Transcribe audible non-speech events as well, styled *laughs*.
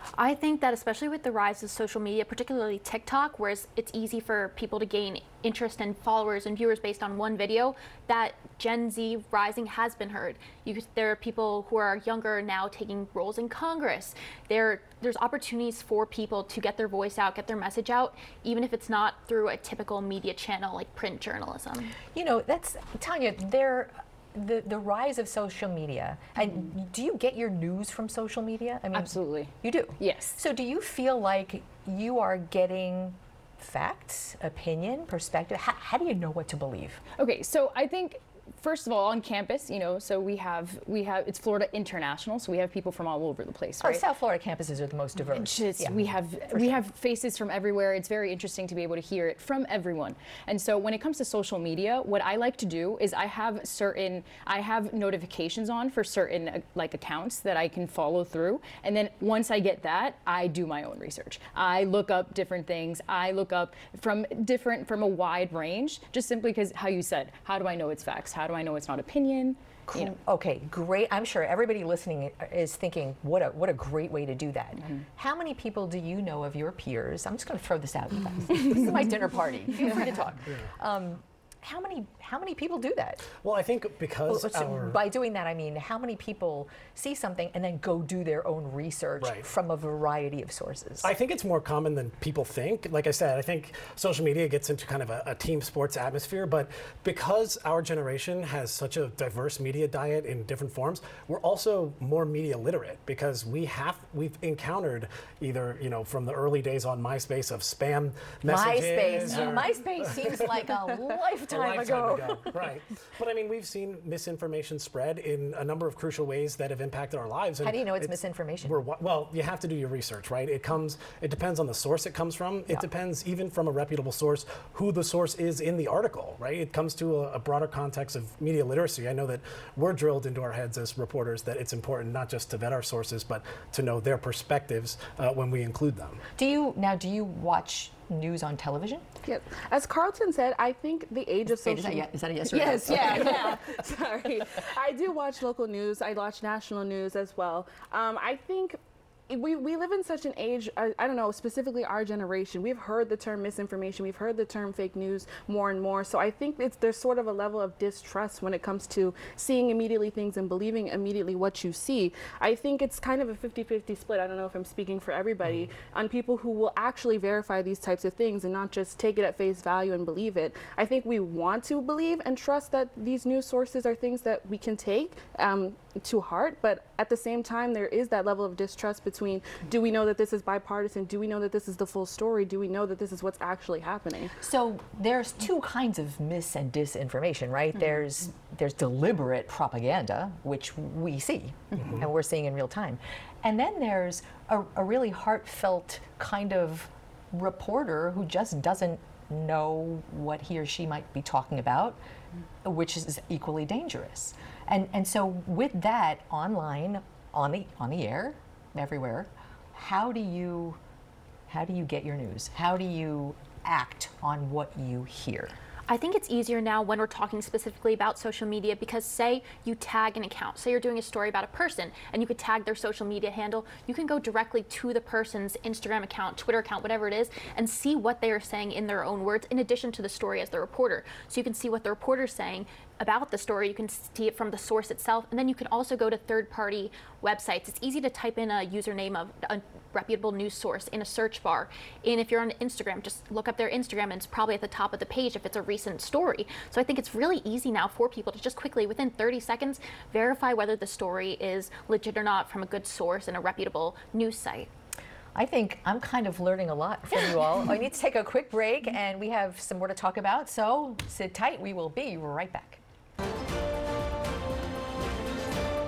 I think that especially with the rise of social media, particularly TikTok, where it's easy for people to gain interest and followers and viewers based on one video, that Gen Z rising has been heard. You, there are people who are younger now taking roles in Congress. There, there's opportunities for people to get their voice out, get their message out, even if it's not through a typical media channel like print journalism. You know, that's Tanya. There the, the rise of social media. And mm-hmm. do you get your news from social media? I mean absolutely. you do. Yes. So do you feel like you are getting facts opinion perspective? How, how do you know what to believe? Okay so i think first of all on campus you know so we have we have it's florida international so we have people from all over the place right? Oh, south florida campuses are the most diverse. Just, yeah. we have we sure. have faces from everywhere. It's very interesting to be able to hear it from everyone. And so when it comes to social media what i like to do is i have certain i have notifications on for certain uh, like accounts that i can follow through. And then once i get that i do my own research. I look up different things. I look up from different from a wide range just simply because how you said how do i know it's facts? How do I know it's not opinion? You know. Okay, great. I'm sure everybody listening is thinking, what a what a great way to do that. Mm-hmm. How many people do you know of your peers? I'm just going to throw this out, you guys. *laughs* this is my dinner party. Feel free to talk. Um, how many how many people do that? Well, I think because well, so our, by doing that, I mean how many people see something and then go do their own research right. from a variety of sources. I think it's more common than people think. Like I said, I think social media gets into kind of a, a team sports atmosphere, but because our generation has such a diverse media diet in different forms, we're also more media literate because we have we've encountered either you know from the early days on MySpace of spam messages. MySpace, or, *laughs* MySpace seems like a *laughs* lifetime lifetime ago. ago. *laughs* right. But I mean, we've seen misinformation spread in a number of crucial ways that have impacted our lives. How do you know it's, it's misinformation? well, you have to do your research, right? It comes. It depends on the source it comes from. It Yeah. depends even from a reputable source who the source is in the article, right? It comes to a, a broader context of media literacy. I know that we're drilled into our heads as reporters that it's important not just to vet our sources, but to know their perspectives uh, when we include them. Do you now? Do you watch news on television? Yep. As Carlton said, I think the age of Wait, social is that is that a yes or a Yes, no? yeah, Okay. yeah. *laughs* Sorry. I do watch local news. I watch national news as well. Um, I think we, we live in such an age, I, I don't know, specifically our generation. We've heard the term misinformation, we've heard the term fake news more and more. So I think it's, there's sort of a level of distrust when it comes to seeing immediately things and believing immediately what you see. I think it's kind of a 50 50 split. I don't know if I'm speaking for everybody on people who will actually verify these types of things and not just take it at face value and believe it. I think we want to believe and trust that these news sources are things that we can take um, to heart, but at the same time, there is that level of distrust between do we know that this is bipartisan? Do we know that this is the full story? Do we know that this is what's actually happening? So there's two kinds of mis and disinformation, right? There's there's deliberate propaganda, which we see Mhm. and we're seeing in real time, and then there's a, a really heartfelt kind of reporter who just doesn't know what he or she might be talking about, which is equally dangerous. And and so with that online, on the on the air, everywhere, how do you how do you get your news? How do you act on what you hear? I think it's easier now when we're talking specifically about social media because say you tag an account, say you're doing a story about a person and you could tag their social media handle, you can go directly to the person's Instagram account, Twitter account, whatever it is, and see what they are saying in their own words in addition to the story as the reporter. So you can see what the reporter's saying about the story. You can see it from the source itself, and then you can also go to third-party websites. It's easy to type in a username of a reputable news source in a search bar. And if you're on Instagram, just look up their Instagram, and it's probably at the top of the page if it's a recent story. So I think it's really easy now for people to just quickly, within 30 seconds, verify whether the story is legit or not from a good source and a reputable news site. I think I'm kind of learning a lot from you all. *laughs* I need to take a quick break, and we have some more to talk about. So sit tight. We will be right back.